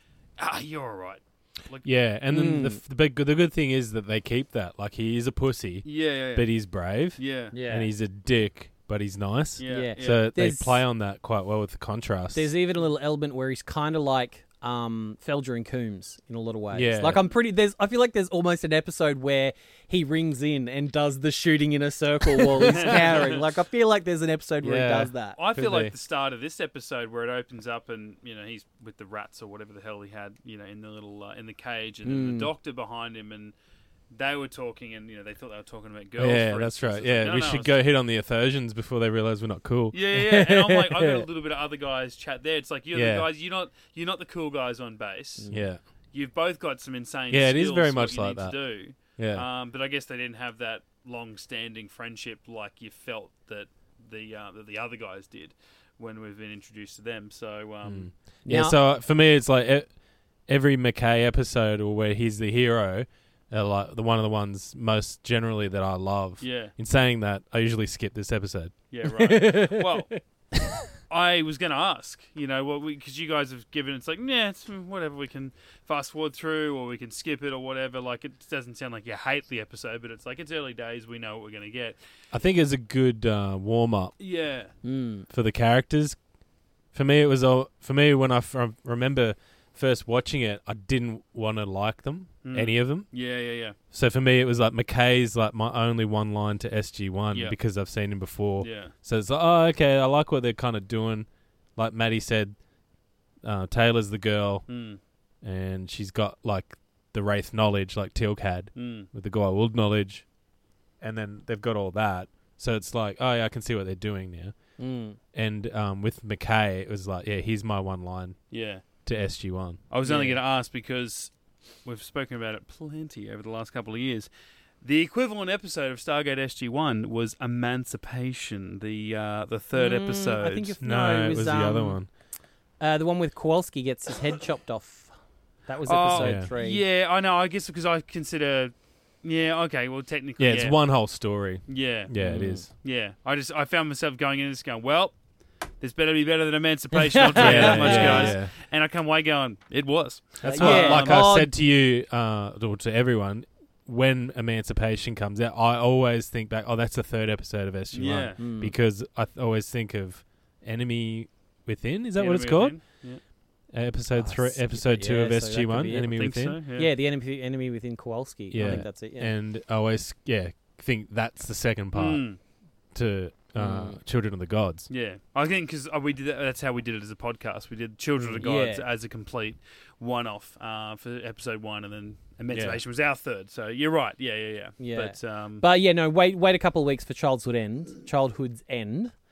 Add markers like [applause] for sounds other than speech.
ah, you're all right. Like, Yeah. And then Mm. the, f- the big the good thing is that they keep that. Like he is a pussy, yeah, yeah, yeah. but he's brave, yeah, yeah, and he's a dick, but he's nice. yeah, yeah. So they There's- play on that quite well with the contrast. There's even a little element where he's kind of like um, Felger and Coombs in a lot of ways. Yeah. Like I'm pretty. There's. I feel like there's almost an episode where he rings in and does the shooting in a circle while [laughs] he's cowering. Like I feel like there's an episode where Yeah. he does that. I feel Could be. like the start of this episode where it opens up and you know he's with the rats or whatever the hell he had you know in the little uh, in the cage and Hmm. then the doctor behind him and they were talking and you know they thought they were talking about girls. yeah, for instance. that's right. It's like, Yeah, no, we no, should it's- go hit on the Ethersins before they realize we're not cool. [laughs] Yeah, yeah, yeah. and I'm like, I've got [laughs] a little bit of other guys chat there. It's like you're Yeah. the guys, you're not, you're not the cool guys on base. Yeah. You've both got some insane. Yeah, it is skills very what much you like need that. To do. Yeah. Um, but I guess they didn't have that long-standing friendship like you felt that the uh, that the other guys did when we've been introduced to them. So um, Yeah, Now- so for me, it's like e- every McKay episode or where he's the hero, uh, like the one of the ones most generally that I love. Yeah. In saying that, I usually skip this episode. yeah, right. well, I was going to ask, you know, what because you guys have given it's like, nah, it's whatever. We can fast forward through, or we can skip it, or whatever. Like it doesn't sound like you hate the episode, but it's like it's early days. We know what we're going to get. I think it's a good uh, warm up Yeah, for the characters. For me, it was all, for me when I f- I remember first watching it, I didn't want to like them, Hmm. any of them. yeah, yeah, yeah, So for me, it was like McKay's like my only one line to SG One Yeah. because I've seen him before. yeah. So it's like, oh, okay, I like what they're kind of doing. Like Maddie said, uh, Taylor's the girl, Mm, and she's got like the wraith knowledge, like Teal'c had mm. with the Goa'uld knowledge, and then they've got all that. So it's like, oh yeah, I can see what they're doing now. Mm. And um, with McKay, it was like, yeah, here's my one line Yeah. to SG One. I was only going to ask because we've spoken about it plenty over the last couple of years. The equivalent episode of Stargate SG One was Emancipation, the uh, the third Mm, I episode. think if- No, No, it it was, was, the other um, one. Uh, the one with Kowalski gets his head chopped off. That was Oh, episode yeah. three. Yeah, I know. I guess because I consider. Yeah. Okay. Well, technically, Yeah, it's one whole story. Yeah. Yeah, [laughs] it is. Yeah. I just I found myself going in and just going, well, this better be better than [laughs] Emancipation. I'll tell you Yeah, that much, yeah, guys. yeah. And I come away going, it was. That's That's what, Yeah. like Oh, I said to you, uh, or to everyone, when Emancipation comes out, I always think back. Oh, that's the third episode of SG One Yeah. Mm. because I th- always think of Enemy Within. Is that what it's Enemy called? Within? Yeah. Uh, Episode Oh, three, skip it. episode two Yeah, of so that SG could One, be it, I Enemy Think Within. so. Yeah. Yeah, the enemy, enemy within Kowalski. Yeah. I think that's it. Yeah. And I always, yeah, think that's the second part Mm. to uh, Mm. Children of the Gods. Yeah, I think because we did that, that's how we did it as a podcast. We did Children of Mm, Yeah. Gods as a complete one-off uh, for episode one, and then Emancipation was our third. So you're right. Yeah, yeah, yeah. Yeah. But um, But yeah, no, wait, wait a couple of weeks for Childhood End. Childhood's End.